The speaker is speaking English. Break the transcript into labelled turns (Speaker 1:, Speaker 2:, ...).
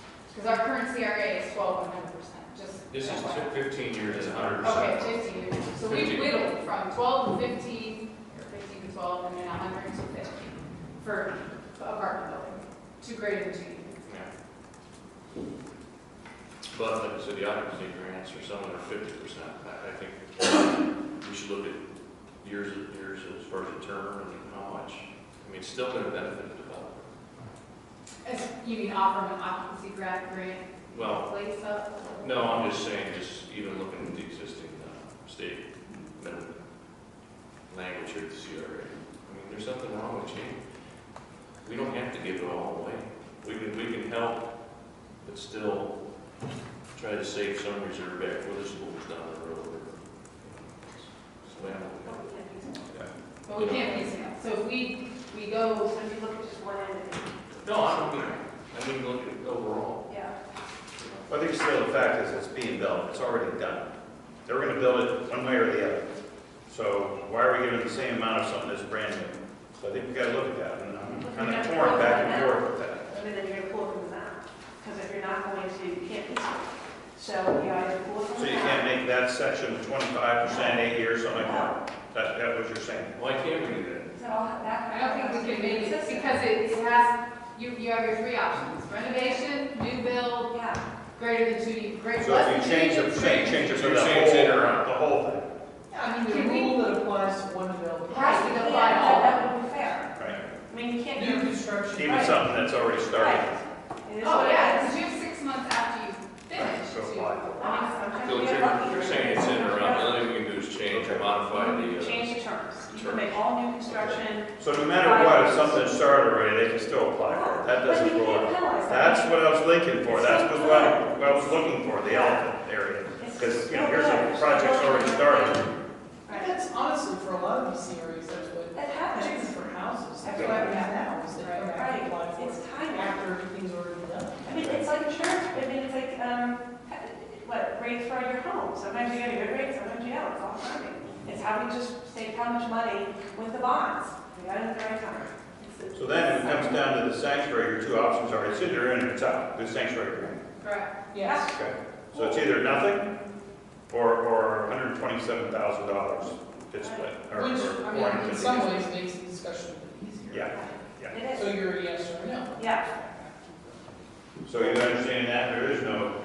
Speaker 1: Because our current CRA is twelve, hundred percent, just.
Speaker 2: This is
Speaker 1: FYI.
Speaker 2: took fifteen years, a hundred
Speaker 1: Okay,
Speaker 2: percent.
Speaker 1: fifteen, so we
Speaker 2: 15.
Speaker 1: whittled from twelve to fifteen, or fifteen to twelve, and then hundred to fifty for apartment building, two greater than two. units.
Speaker 2: Yeah. But like I said, the occupancy grants are somewhere fifty percent. I, I think we should look at years, years as far as the term and how much. I mean, it's still gonna benefit the developer.
Speaker 1: As, you mean offer them an occupancy grant, grant,
Speaker 2: Well,
Speaker 1: place up?
Speaker 2: no, I'm just saying, just even looking at the existing uh, state minimum language here at the CRA. I mean, there's nothing wrong with change. We don't have to give it all away. We can, we can help, but still try to save some reserve back for the schools down the road. So, yeah.
Speaker 1: But we can't piecemeal, so if we, we go,
Speaker 3: So if you look at just one end of it,
Speaker 2: No, I don't mean, I mean, look at overall.
Speaker 3: yeah.
Speaker 4: I think still the fact is it's being built, it's already done. They're gonna build it one way or the other. So why are we giving the same amount of something that's brand new? So I think we gotta look at that, and I'm kind of torn back and forth with that.
Speaker 3: And then you're gonna pull it from the map, because if you're not going to, you can't fix it. So you either pull it from
Speaker 4: So
Speaker 3: the
Speaker 4: you
Speaker 3: map.
Speaker 4: can't make that section twenty-five percent, eight years, something like that? That, that was your saying?
Speaker 2: Why can't we do that?
Speaker 3: So all that.
Speaker 1: I don't think we can make it, because it it has, you, you have your three options, renovation, new build,
Speaker 3: Yeah,
Speaker 1: greater than two, units, greater.
Speaker 4: So if you change it, change, change it for the
Speaker 2: Change it
Speaker 4: whole,
Speaker 2: around.
Speaker 4: the whole thing,
Speaker 5: I mean, the
Speaker 1: Can we-
Speaker 5: rule that applies to one building.
Speaker 1: Right, we
Speaker 3: yeah,
Speaker 1: don't buy
Speaker 3: that
Speaker 1: all.
Speaker 3: that wouldn't be fair.
Speaker 4: right?
Speaker 3: I mean, you can't
Speaker 5: New
Speaker 3: do.
Speaker 5: construction.
Speaker 4: Even something that's already started.
Speaker 3: Right. It is
Speaker 1: Oh,
Speaker 3: what it
Speaker 1: yeah,
Speaker 3: is.
Speaker 1: because you have six months after you finish
Speaker 4: So
Speaker 1: to.
Speaker 4: why?
Speaker 3: Ah, sometimes
Speaker 2: So
Speaker 3: we
Speaker 2: you're,
Speaker 3: get lucky.
Speaker 2: you're saying it's in or out, the only thing we can do is change or modify the, uh,
Speaker 3: Change the terms. You can make all new construction.
Speaker 4: So no matter what, if something's started already, they can still apply for it, that doesn't
Speaker 3: But you
Speaker 4: rule
Speaker 3: can't
Speaker 4: it.
Speaker 3: penalize that.
Speaker 4: That's what I was looking for, that's what I, what I was looking for, the elephant area. Because, you know, here's a project's already started.
Speaker 3: Right.
Speaker 5: That's honestly, for a lot of these series, that's what,
Speaker 3: That happens.
Speaker 5: particularly for houses, that's
Speaker 3: Okay.
Speaker 5: what happens now, is they come out
Speaker 3: Right,
Speaker 5: and apply for
Speaker 3: it's
Speaker 5: it
Speaker 3: timing.
Speaker 5: after everything's already done.
Speaker 3: I mean, it's like insurance, I mean, it's like, um, what, rates for your home, sometimes you get a good rate, sometimes you don't, it's all timing. It's how we just save how much money with the bonds, we got it at the right time. It's-
Speaker 4: So then it comes down to the sanctuary, your two options are, it's either in or it's out, the sanctuary grant.
Speaker 1: Correct.
Speaker 5: Yes,
Speaker 4: Okay. So it's either nothing or, or hundred and twenty-seven thousand dollars to split. or- or
Speaker 5: which, I mean, in
Speaker 4: 450.
Speaker 5: some ways makes the discussion a bit easier.
Speaker 4: Yeah,
Speaker 3: It
Speaker 5: So
Speaker 3: is,
Speaker 5: you're a yes or a no.
Speaker 3: yeah,
Speaker 4: so you understand that, there is no,